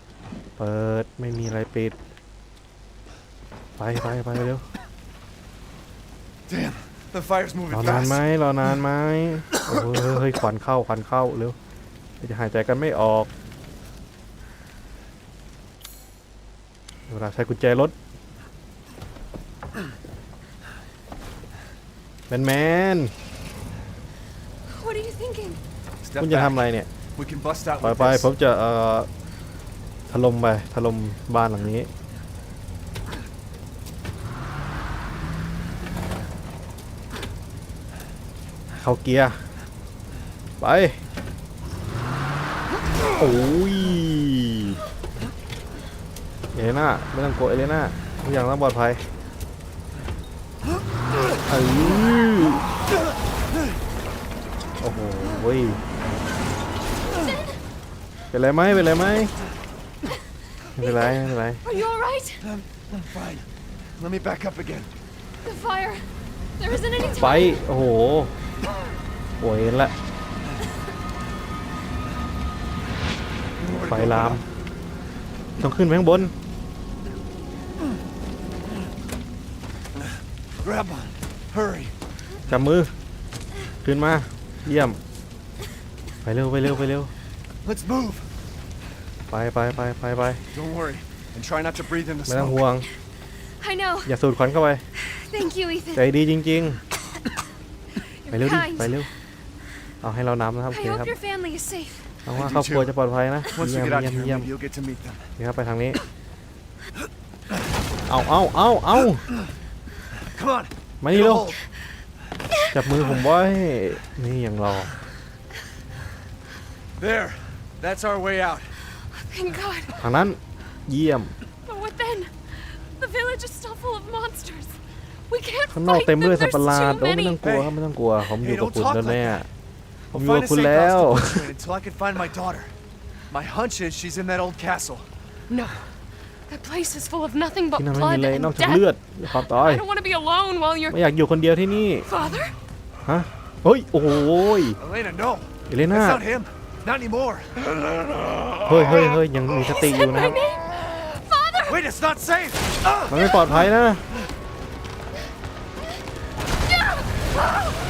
เปิด ไม่มีอะไรปิด ไปไปไปเร็ว Damn, the fire's ร moving อนานไหม fast. รอนานไหมโอ้โหเฮ้ยเฮ้ยควันเข้าควันเข้าเร็วเดี๋ยวจะหายใจกันไม่ออก เวลาใช้กุญแจรถแมนแมน What are you thinking? คุ Step ณจะทำ back. อะไรเนี่ย We can bust out ปล่อย with ไป this. ผมจะเอ่อถล่มไปถล่มบ้านหลังนี้ เข้าเกียร์ ไป โอ้ยเอเลน่าไม่ต้องกลัวเอเลน่าทุกอย่างต้องปลอดภัยเออโอ้โห เว้ยเป็นไรไหมเป็นไรไหมไม่เป็นไรไม่เป็นไร Are you alright? I'm, I'm fine. Let me back up again. The fire. There isn't any ไฟ time. โอ้โหโวยเห็นละ Nowhere to ไฟ go ลาม now. ต้องขึ้นไปข้างบน Grab on. Hurry. จับมือ ขึ้นมา เยี่ยม ไปเร็ว ไปเร็ว ไปเร็ว Let's move. ไปไปไปไปไป Don't worry. And try not to breathe in the ไม่ต้อง smoke. ห่วง I I know. อย่าสูดควันเข้าไป Thank you, Ethan. ใจดีจริง ๆ ไปเร็ว You're ดิ kind. ไปเร็ว เอาให้เรานำนะครับโอ I เค hope ครับ your family is safe. หวังว่าครอบครัวจะปลอดภัยนะ Once เยี่ we ยม get out เยี่ยม here, เยี่ยม maybe you'll get to meet them. นี่ครับไปทางนี้ เอาเอาเอาเอา Come on. มานี่ get a เร็ว hold. จับมือผมไว้ นี่ยังรอ There. That's our way out. Thank God. ทางนั้นเยี่ยม But what then? The village is still full of monsters. We can't ข้างนอก fight เต็ม them. ด้วยสัต There's ว์ประหลาด too โอ้ไม่ many. ต้องกลัวครับไม่ต้องกลัว ผมอยู่ Hey, กับ don't คุณ talk แล้ว like แน่ that. ผม We'll อยู่กับ find a คุณ safe แล้ว house to put you in until I can find my daughter. My hunch is she's in that old castle. No. That place is full of nothing but ที่นั่นไม่มี blood เลย and นอกจาก death. เลือดความตาย I don't want to be alone while you're... ไม่อยากอยู่คนเดียวที่นี่ Father? ฮะเฮ้ยโอ้ย Elena, no. เอเลน่า That's not him. Not anymore. เฮ้ยเฮ้ยเฮ้ยยังมีสติอยู่นะครับ Wait, it's not safe. มันไม่ปลอดภัยนะ ah!